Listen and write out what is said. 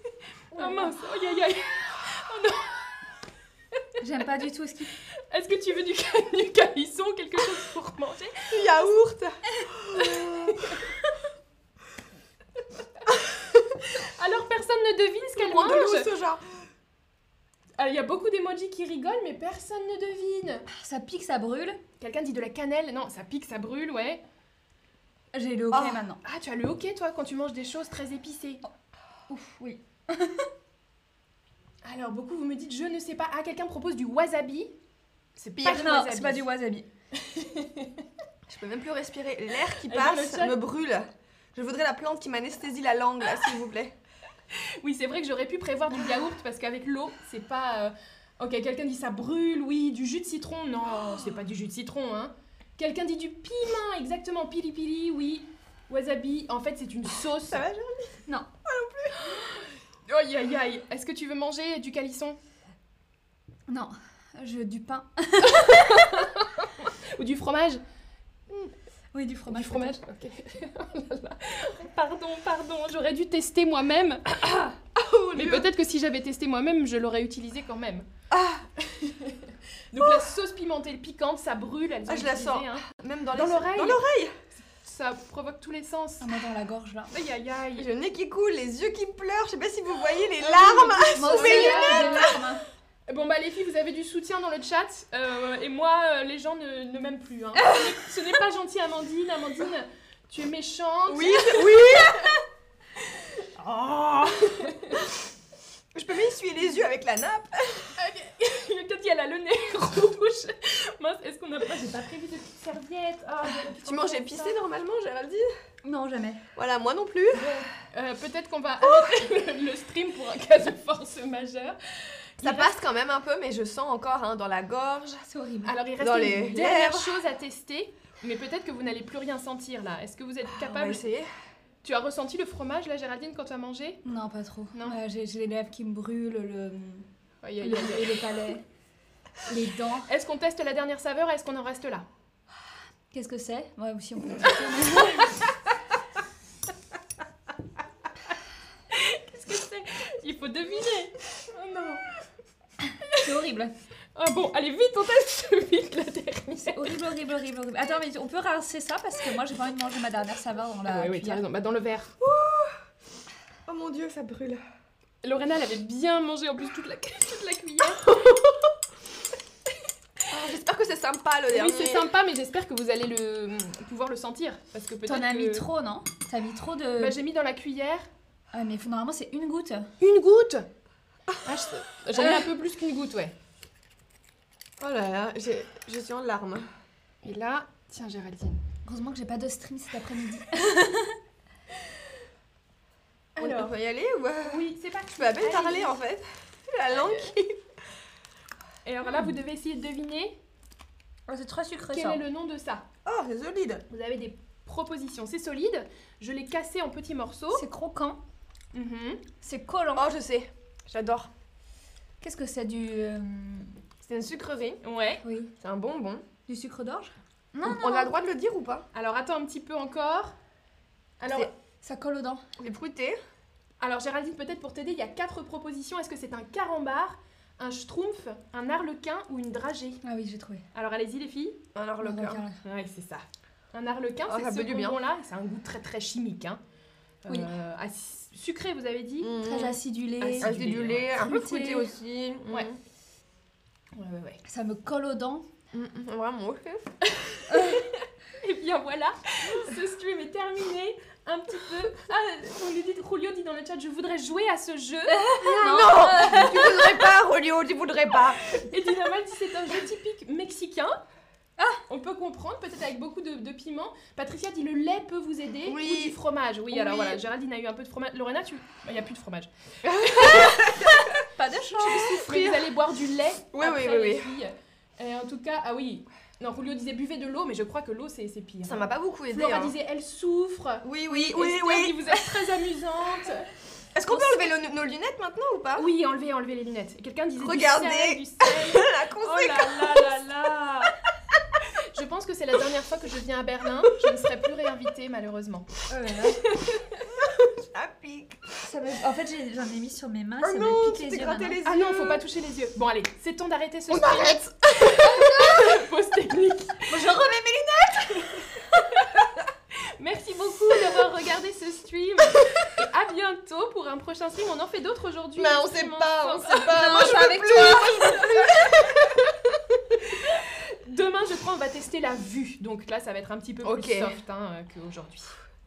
oh mince, aïe aïe aïe. J'aime pas du tout ce qui. Est-ce que tu veux du, ca- du calisson, quelque chose pour manger Du yaourt Alors, personne ne devine ce qu'elle Prends de l'eau mange. soja Alors, Il Euh, y a beaucoup d'emojis qui rigolent, mais personne ne devine. Ça pique, ça brûle. Quelqu'un dit de la cannelle. Non, ça pique, ça brûle, ouais. J'ai le ok Oh. maintenant. Ah, tu as le hoquet, toi, quand tu manges des choses très épicées. Ouf, oui. Alors, beaucoup, vous me dites, je ne sais pas. Ah, quelqu'un propose du wasabi. C'est Pire. pas du non, wasabi. c'est pas du wasabi. Je peux même plus respirer. L'air qui Eh ben, passe le chat- me brûle. Je voudrais la plante qui m'anesthésie la langue, là, s'il vous plaît. Oui, c'est vrai que j'aurais pu prévoir du yaourt parce qu'avec l'eau, c'est pas. euh, Ok, quelqu'un dit ça brûle, oui, du jus de citron. Non, c'est pas du jus de citron, hein. Quelqu'un dit du piment, exactement, pili pili, oui. Wasabi, en fait, c'est une sauce. Ça va, Aïe aïe aïe. Est-ce que tu veux manger du calisson Non, je du pain. ou du fromage Oui, du fromage. Du fromage Ok. Oh là là. pardon, pardon, j'aurais dû tester moi-même. Mais peut-être que si j'avais testé moi-même, je l'aurais utilisé quand même. Ah. Donc la sauce pimentée piquante, ça brûle, elles ont Ah, je la utilisé, sens. hein. Même dans, Dans les- l'oreille. Dans l'oreille Ça provoque tous les sens. Ah, moi dans la gorge là. Aïe aïe aïe. J'ai le nez qui coule, les yeux qui pleurent. Je sais pas si vous voyez les larmes. Moi Sous mes là, j'ai des larmes. Bon bah les filles, vous avez du soutien dans le chat. euh, et moi, euh, les gens ne, ne m'aiment plus. hein. Ce n'est- Ce n'est pas gentil Amandine. Amandine, tu es méchante. Oui, oui Oh. Je peux m'essuyer les yeux avec la nappe. Peut-être qu'elle a le nez rouge. Mince, est-ce qu'on a pas... J'ai pas prévu de petite serviette. Ah, j'aurais pu Tu manges prendre épicé ça. normalement, Géraldine Non, jamais. Oh, Voilà, moi non plus. Euh, Peut-être qu'on va arrêter le, le stream pour un cas de force majeure. Ça Il passe quand même un peu, mais je sens encore hein, dans la gorge. Ah, C'est horrible. Alors il reste Dans une les dernière lèvres. chose à tester. Mais peut-être que vous n'allez plus rien sentir là. Est-ce que vous êtes On va capable essayer. Tu as ressenti le fromage là, Géraldine, quand tu as mangé Non, pas trop. Non. Ouais, j'ai j'ai les lèvres qui me brûlent, le, Aïe, aïe, aïe, le, aïe. et le palais, les dents. Est-ce qu'on teste la dernière saveur Est-ce qu'on en reste là Qu'est-ce que c'est Ouais, aussi on peut. Qu'est-ce que c'est Il faut deviner. Oh non. C'est horrible. Ah bon, allez vite, on teste vite la dernière. C'est horrible, horrible, horrible, horrible. Attends, mais on peut rincer ça parce que moi j'ai pas envie de manger ma dernière saveur dans la Ah oui, oui, tu as cuillère. raison. Bah, dans le verre. Oh mon dieu, ça brûle. Lorena, elle avait bien mangé en plus toute la, toute la cuillère. Ah, J'espère que c'est sympa Ah, le Oui, dernier. c'est sympa, mais j'espère que vous allez le, pouvoir le sentir. Parce que peut-être. T'en as mis que- trop, non T'as mis trop de. Bah, j'ai mis dans la cuillère Ouais, mais faut- normalement c'est une goutte. une goutte. Ah, J'en ai un peu plus qu'une goutte, ouais. Oh là là, j'ai- je suis en larmes. Et là, tiens, Géraldine. Heureusement que j'ai pas de stream cet après-midi. On- On peut y aller ou euh, oui, c'est parti. Je peux à peine parler en fait. La langue qui... Et alors là, vous devez essayer de deviner Ouais, c'est trop sucré quel est le nom de ça. Oh, c'est solide. Vous avez des propositions. C'est solide. Je l'ai cassé en petits morceaux. C'est croquant. Mhm. C'est collant. Oh, je sais, j'adore. Qu'est-ce que c'est du. euh, C'est une sucrerie, Ouais. Oui. c'est un bonbon. Du sucre d'orge Oh. on, on a le droit de le dire ou pas Alors attends un petit peu encore. Alors, Ça colle aux dents. Les fruités, alors Géraldine, peut-être pour t'aider, il y a quatre propositions. Est-ce que c'est un carambar, un schtroumpf, un arlequin ou une dragée Ah oui, j'ai trouvé. Alors allez-y les filles. un Dans le arlequin. cœur. Ouais, c'est ça. Un arlequin, Ah, ça c'est ce fait du bien. bonbon-là. C'est un goût très très chimique. Hein. Oui. Euh, assi- sucré, vous avez dit Très Mmh. acidulé. Acidulé. Acidulé, un peu Fruité. fruité aussi. Mmh. Ouais. Ouais, ouais, ouais. Ça me colle aux dents. Mmh, mmh, Vraiment, ok. Et Eh bien voilà, ce stream est terminé. Un petit peu. Ah, on lui dit, Julio dit dans le chat Je voudrais jouer à ce jeu. Ah, Non, tu voudrais pas, Rolio, tu voudrais pas. Et Dinamal dit C'est un jeu typique mexicain. Ah, On peut comprendre, peut-être avec beaucoup de, de piment. Patricia dit le lait peut vous aider Oui. ou du fromage. Oui, alors Oui. voilà, Géraldine a eu un peu de fromage. Lorena, tu, Bah, il n'y a plus de fromage. Pas de chance. Mais vous allez boire du lait Oui, après oui, oui, les oui. filles. Et en tout cas, ah oui. Non, Julio disait buvez de l'eau, mais je crois que l'eau c'est c'est pire. Ça m'a pas beaucoup aidé. Flora hein. disait elle souffre. Oui, oui, Esther dit, vous êtes très amusante. Est-ce qu'on peut enlever nos- nos lunettes maintenant ou pas Oui, enlevez, enlevez les lunettes. Et Quelqu'un disait du Ah. Regardez. sel, du sel. La Oh conséquence. là là là là. Je pense que c'est la dernière fois que je viens à Berlin. Je ne serai plus réinvitée malheureusement. Oh Ça pique. Ça me- En fait, j'ai- j'en ai mis sur mes mains. Oh ça me non, pique tu les t'es yeux. gratté maintenant. les yeux. Ah non, faut pas toucher les yeux. Bon allez, c'est temps d'arrêter ce On arrête. pause technique. Je remets mes Merci beaucoup d'avoir regardé ce stream. Et à bientôt pour un prochain stream. On en fait d'autres aujourd'hui. Mais on Des sait streams pas, on ensemble. sait pas. Moi je pas veux avec plus. Demain, je crois, on va tester la vue. Donc là, ça va être un petit peu Ok. plus soft hein, euh, qu'aujourd'hui.